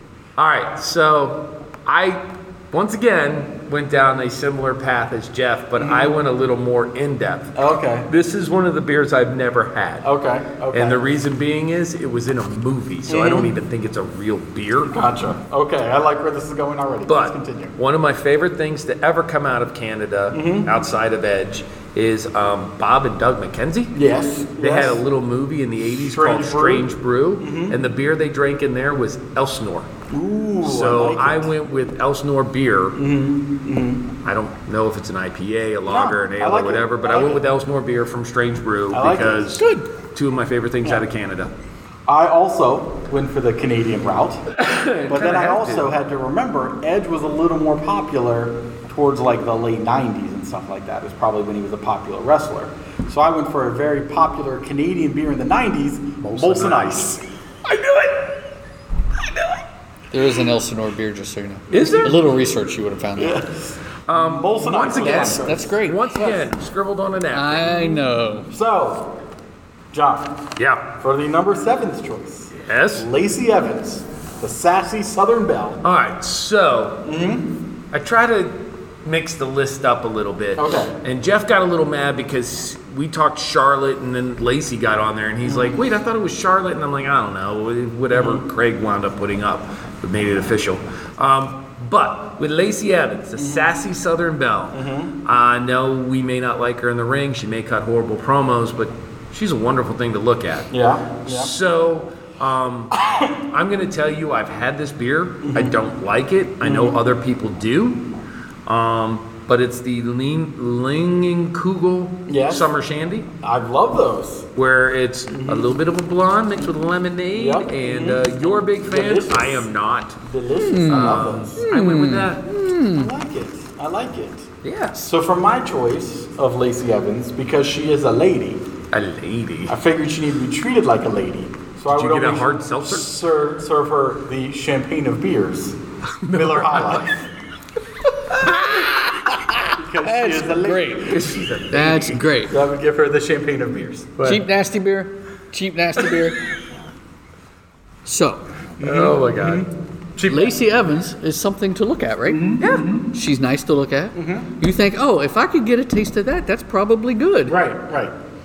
All right. So I, once again, went down a similar path as Jeff, but I went a little more in depth. Okay. This is one of the beers I've never had. Okay. Okay. And the reason being is it was in a movie, so I Mm. don't even think it's a real beer. gotcha. Okay, I like where this is going already. But Let's continue. one of my favorite things to ever come out of Canada, Mm-hmm. outside of Edge, is um, Bob and Doug McKenzie. Yes. They had a little movie in the 80s called Strange Brew. Mm-hmm. Strange Brew, and the beer they drank in there was Elsinore. Ooh, so I, like I, it. Mm-hmm, went with Elsinore beer. I don't know if it's an IPA, a lager, an I ale, like it. or whatever, but I I, like went it. with Elsinore beer from Strange Brew I like it. because two of my favorite things out of Canada. I also went for the Canadian route, but then kinda I have also to. had to remember Edge was a little more popular towards like the late 90s and stuff like that. It was probably when he was a popular wrestler. So I went for a very popular Canadian beer in the 90s, Molson, Ice. I knew it! There is an Elsinore beer, just so you know. Is there? A little research you would have found out. Molson Um, once Ice. was again- my choice. That's great. Once again, scribbled on a napkin. I know. So, John, yeah. for the number seventh choice, Uh, Yes. Lacey Evans. the sassy Southern Belle. All right, so Mm-hmm. I try to mix the list up a little bit. Okay. And Jeff got a little mad because we talked Charlotte, and then Lacey got on there, and he's Mm-hmm. like, "Wait, I thought it was Charlotte," and I'm like, "I don't know, whatever Craig wound up putting up, but made it official." Um, but with Lacey Evans, the sassy Southern belle, I know we may not like her in the ring. She may cut horrible promos, but she's a wonderful thing to look at. Yeah. Yeah. So, um, I'm going to tell you, I've had this beer. I don't like it. I know other people do. Um, but it's the Ling- Lingenkugel Yes. Summer Shandy, I love those. where it's a little bit of a blonde mixed with lemonade. Yep. Mm-hmm. And Mm-hmm. uh, you're a big fan. Delicious. I am not. Delicious. I love those. I went with that. I like it. I like it. Yes. So for my choice of Lacey Evans, because she is a lady, A lady. I figured she needed to be treated like a lady. So Did I you would get a only hard seltzer? Serve, serve her the champagne of beers, Miller High Life. because she is a lady. Great. She's a That's great. I would give her the champagne of beers. But Cheap nasty beer. Cheap nasty beer. So, Oh my Mm-hmm. god. Lacey Evans is something to look at, right? Mm-hmm. Yeah. She's nice to look at. You think, oh, if I could get a taste of that, that's probably good. Right, right.